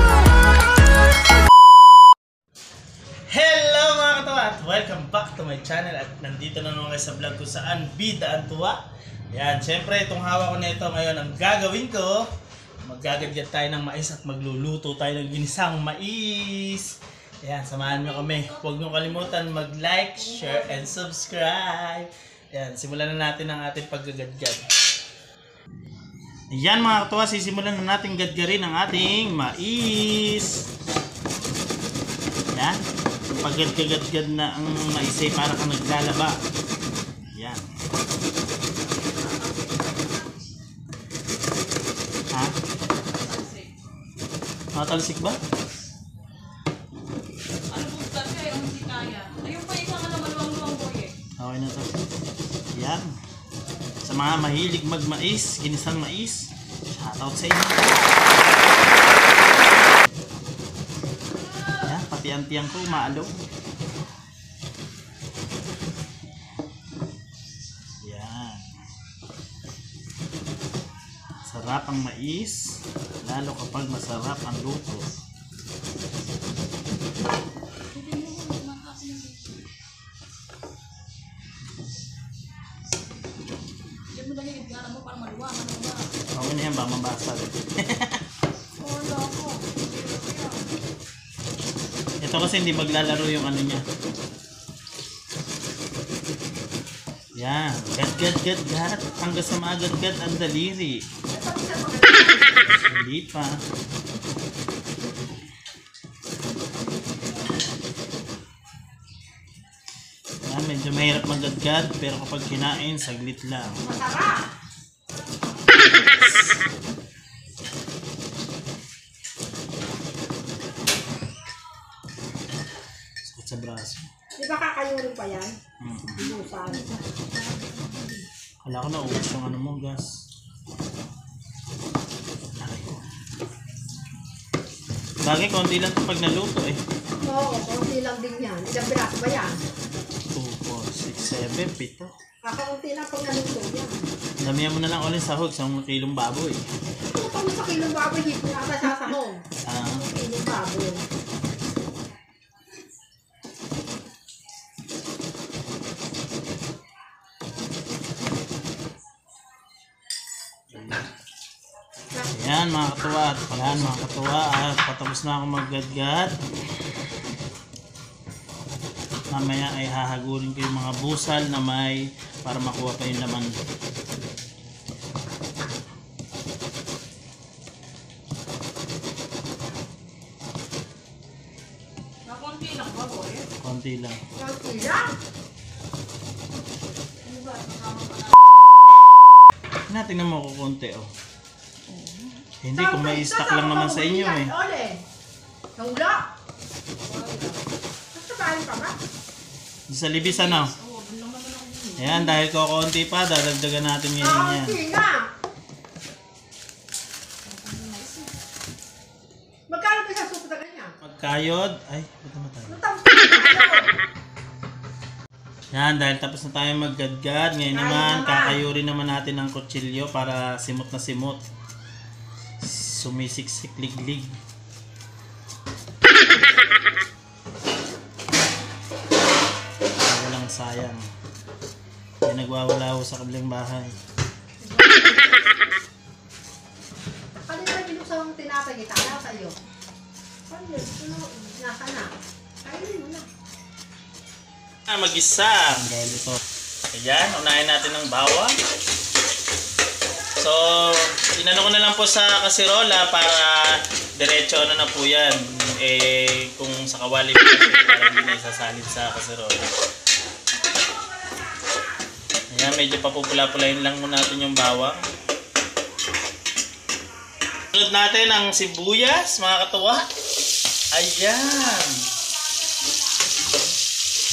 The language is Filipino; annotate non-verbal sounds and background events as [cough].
Hello mga katuwa at welcome back to my channel at nandito na naman kayo sa vlog ko saan bida ang tuwa. Yan, syempre itong hawak ko nito ngayon ang gagawin ko. Maggagadget tayo ng mais at magluluto tayo ng ginisang mais. Yan, samahan nyo kami. Huwag nyo kalimutan mag-like, share, and subscribe. Yan, simulan na natin ang ating paggagadgad. Yan mga katuwa, sisimulan na natin gadgarin ang ating mais. Yan. Paggadgadgad na ang mais ay para kang naglalaba. Yan. Ha? Matalsik ba? Ano eh. Okay na to. Yan. Sa mga mahilig magmais, ginisang mais, shoutout sa inyo. Yan, pati ang tiyang ko umaalog. Yan. Sarap ang mais, lalo kapag masarap ang luto. Diyan mo lang yung idgara mo para maluwa. Ba? Okay na yan, baka mabasag. Wala. [laughs] Ito kasi hindi maglalaro yung ano niya. Yan. Gad, gad, gad, gad. Hanggang sa mga gad, gad ang daliri. Hindi pa. Yan, medyo mahirap magadgad pero kapag kinain, saglit lang. Masarap! Sakit sa braso. Di ba kakayurin pa yan? Hmm. Binusan. Kala ko na ubos yung ano mo, gas. Bagay, konti lang ito pag naluto eh. Oo, konti lang din yan. Ilang piraso ba yan? 2, 4, 6, 7, 7. Kakaunti lang pag naluto yan. Damihan mo na lang ulit sa hog sa mga kilong baboy. Mo sa kilong baboy, hipon ata sa sahong. Ah, Kilong baboy. ayan mga katuwa at palahan mga katuwa at patapos na ako maggadgad. Mamaya ay hahagurin ko yung mga busal na may para makuha pa yung laman. Konti lang. Konti lang. Na. Na mo kukunti oh. Hindi, kung may stock lang naman sa inyo eh. Ole. Naula. Basta kain pa ba? Sa libis ano? Ayan, dahil kukunti pa, dadagdagan natin ngayon Ah, yan. konti na. Magkano ba sa supo na ganyan? Pagkayod, ay, ba't naman tayo? Yan, dahil tapos na tayo maggadgad, ngayon naman, naman. kakayuri naman natin ng kutsilyo para simot na simot. Sumisiksik liglig. Walang sayang. May nagwawala ho sa kabilang bahay. Kanina binuksan ang tinapay kita. Ano sa'yo? Ano yun? Ano? Nasa na? Kainin mo na. Ah, mag-isa. Dahil ito. Ayan, unahin natin ng bawang. So, inano ko na lang po sa kasirola para diretso ano na po yan. Eh, kung sa kawali po kasi para hindi na isasalid sa kasirola. Ayan, medyo papupula-pulayin lang muna natin yung bawang. Sunod natin ang sibuyas, mga katuwa. Ayan.